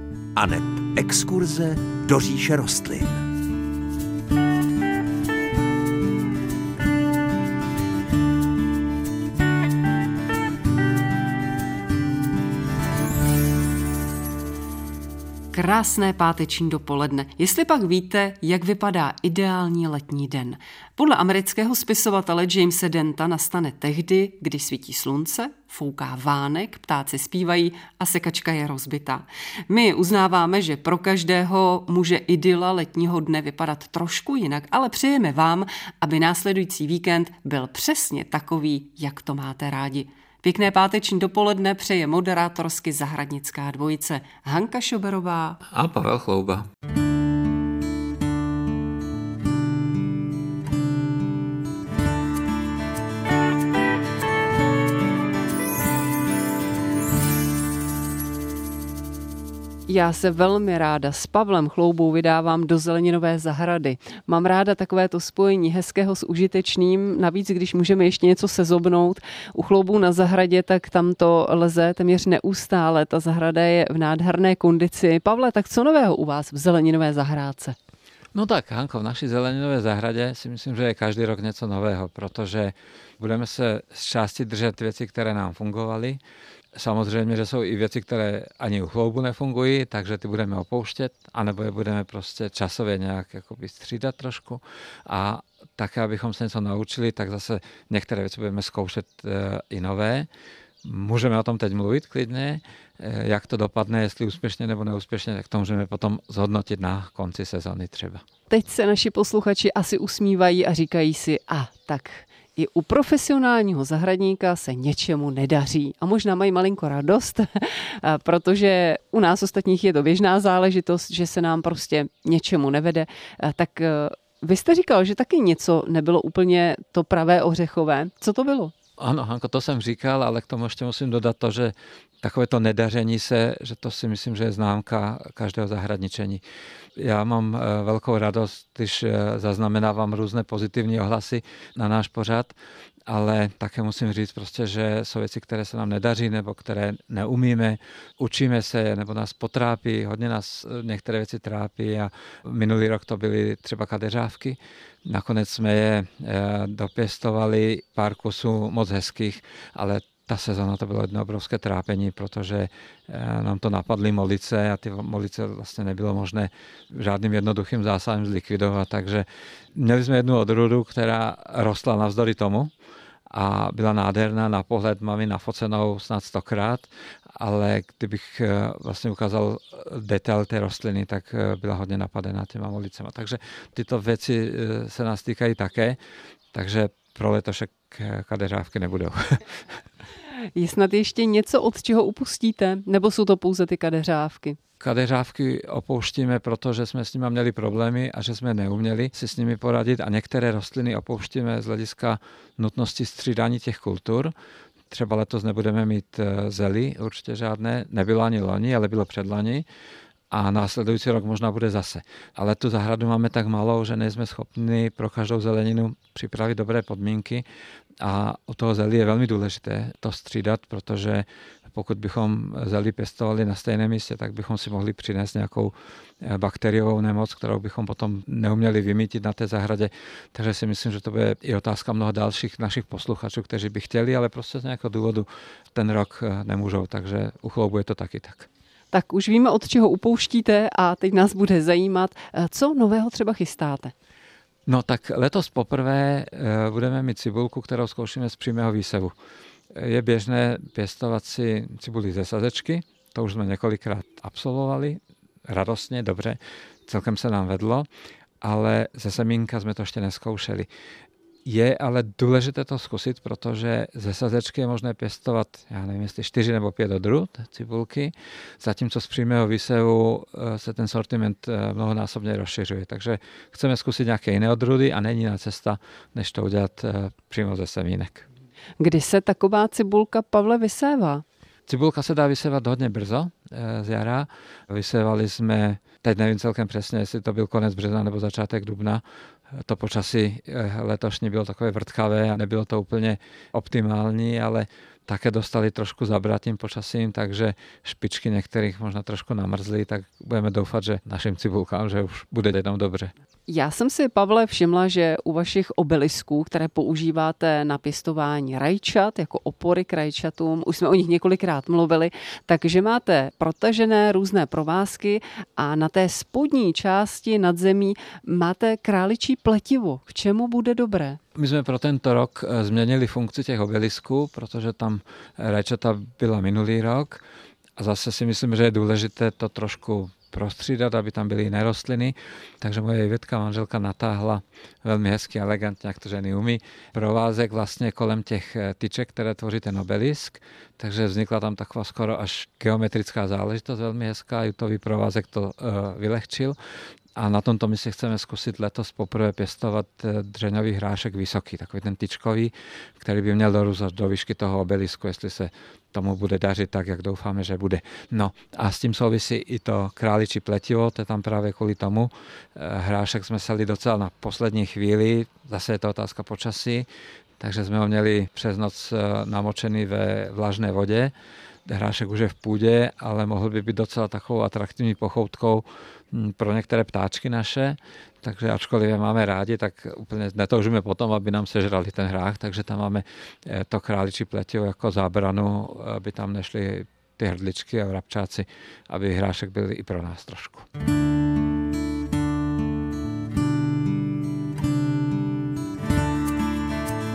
a exkurze do říše rostlin. Krásné páteční dopoledne. Jestli pak víte, jak vypadá ideální letní den. Podle amerického spisovatele Jamesa Denta nastane tehdy, když svítí slunce, fouká vánek, ptáci zpívají a sekačka je rozbitá. My uznáváme, že pro každého může idyla letního dne vypadat trošku jinak, ale přejeme vám, aby následující víkend byl přesně takový, jak to máte rádi. Pěkné páteční dopoledne přeje moderátorsky zahradnická dvojice Hanka Šoberová a Pavel Chlouba. Já se velmi ráda s Pavlem Chloubou vydávám do zeleninové zahrady. Mám ráda takové to spojení hezkého s užitečným, navíc když můžeme ještě něco sezobnout. U Chloubů na zahradě, tak tam to leze téměř neustále. Ta zahrada je v nádherné kondici. Pavle, tak co nového u vás v zeleninové zahrádce? No tak, Hanko, v naší zeleninové zahradě si myslím, že je každý rok něco nového, protože budeme se z části držet věci, které nám fungovaly. Samozřejmě, že jsou i věci, které ani u chloubu nefungují, takže ty budeme opouštět, anebo je budeme prostě časově nějak jakoby střídat trošku. A také, abychom se něco naučili, tak zase některé věci budeme zkoušet e, i nové. Můžeme o tom teď mluvit klidně, e, jak to dopadne, jestli úspěšně nebo neúspěšně, tak to můžeme potom zhodnotit na konci sezóny třeba. Teď se naši posluchači asi usmívají a říkají si, a tak i u profesionálního zahradníka se něčemu nedaří. A možná mají malinko radost, protože u nás ostatních je to běžná záležitost, že se nám prostě něčemu nevede. Tak e, vy jste říkal, že taky něco nebylo úplně to pravé ořechové. Co to bylo? Ano, Hanko, to jsem říkal, ale k tomu ještě musím dodat to, že takové to nedaření se, že to si myslím, že je známka každého zahradničení. Já mám eh, velkou radost, když eh, zaznamenávám různé pozitivní ohlasy na náš pořad, ale také musím říct prostě, že jsou věci, které se nám nedaří nebo které neumíme, učíme se nebo nás potrápí, hodně nás eh, některé věci trápí a minulý rok to byly třeba kadeřávky. Nakonec jsme je dopěstovali pár kusů moc hezkých, ale ta sezóna to bylo jedno obrovské trápení, protože eh, nám to napadly molice a ty molice vlastně nebylo možné žádným jednoduchým zásahem zlikvidovat, takže měli jsme jednu odrůdu, která rostla navzdory tomu a byla nádherná na pohled, mám ji nafocenou snad stokrát, ale kdybych eh, vlastně ukázal detail té rostliny, tak eh, byla hodně napadená těma molicema. Takže tyto věci se nás týkají také, takže pro letošek kadeřávky nebudou. Je snad ještě něco, od čeho upustíte? Nebo jsou to pouze ty kadeřávky? Kadeřávky opouštíme, protože jsme s nimi měli problémy a že jsme neuměli si s nimi poradit a některé rostliny opouštíme z hlediska nutnosti střídání těch kultur. Třeba letos nebudeme mít eh, zely, určitě žádné, nebylo ani loni, ale bylo předlani a následující rok možná bude zase. Ale tu zahradu máme tak malou, že nejsme schopni pro každou zeleninu připravit dobré podmínky a u toho zelí je velmi důležité to střídat, protože pokud bychom zelí pěstovali na stejném místě, tak bychom si mohli přinést nějakou eh, bakteriovou nemoc, kterou bychom potom neuměli vymítit na té zahradě. Takže si myslím, že to bude i otázka mnoha dalších našich posluchačů, kteří by chtěli, ale prostě z nějakého důvodu ten rok eh, nemůžou. Takže u chloubu je to taky tak. Tak už víme, od čeho upouštíte a teď nás bude zajímat, eh, co nového třeba chystáte. No tak letos poprvé eh, budeme mít cibulku, kterou zkoušíme z přímého výsevu. Je běžné pěstovat si cibuli ze sazečky, to už jsme několikrát absolvovali, radostně, dobře, celkem se nám vedlo, ale ze semínka jsme to ještě neskoušeli. Je ale důležité to zkusit, protože ze sazečky je možné pěstovat, já nevím, jestli 4 nebo 5 odrůd cibulky, zatímco z přímého výsevu eh, se ten sortiment eh, mnohonásobně rozšiřuje. Takže chceme zkusit nějaké jiné odrůdy a není na cesta, než to udělat eh, přímo ze semínek. Kdy se taková cibulka, Pavle, vysévá? Cibulka se dá vysévat hodně brzo z jara. Vysévali jsme, teď nevím celkem přesně, jestli to byl konec března nebo začátek dubna, to počasí eh, letošní bylo takové vrtkavé a nebylo to úplně optimální, ale také dostali trošku zabrat tím počasím, takže špičky některých možná trošku namrzly, tak budeme doufat, že našim cibulkám, že už bude jenom dobře. Já jsem si, Pavle, všimla, že u vašich obelisků, které používáte na pěstování rajčat, jako opory k rajčatům, už jsme o nich několikrát mluvili, takže máte protažené různé provázky a na té spodní části nad zemí máte králičí pletivo. K čemu bude dobré? My jsme pro tento rok eh, změnili funkci těch obelisků, protože tam rajčata byla minulý rok a zase si myslím, že je důležité to trošku prostřídat, aby tam byly jiné rostliny. Takže moje Ivetka manželka natáhla velmi hezky, elegantně, jak to ženy umí, provázek vlastně kolem těch eh, tyček, které tvoří ten obelisk. Takže vznikla tam taková skoro až geometrická záležitost, velmi hezká. Jutový provázek to uh, vylehčil. A na tomto my si chceme zkusit letos poprvé pěstovat eh, dřeňový hrášek vysoký, takový ten tyčkový, který by měl dorůst do výšky toho obelisku, jestli se tomu bude dařit tak, jak doufáme, že bude. No a s tím souvisí i to králičí pletivo, to je tam právě kvůli tomu. Eh, hrášek jsme sali docela na poslední chvíli, zase je to otázka počasí, takže jsme ho měli přes noc eh, namočený ve vlažné vodě. Hrášek už je v půdě, ale mohl by být docela takovou atraktivní pochoutkou hm, pro některé ptáčky naše, takže ačkoliv je máme rádi, tak úplně netoužíme potom, aby nám sežrali ten hrách, takže tam máme eh, to králičí pletivo jako zábranu, aby tam nešly ty hrdličky a vrabčáci, aby hrášek byl i pro nás trošku.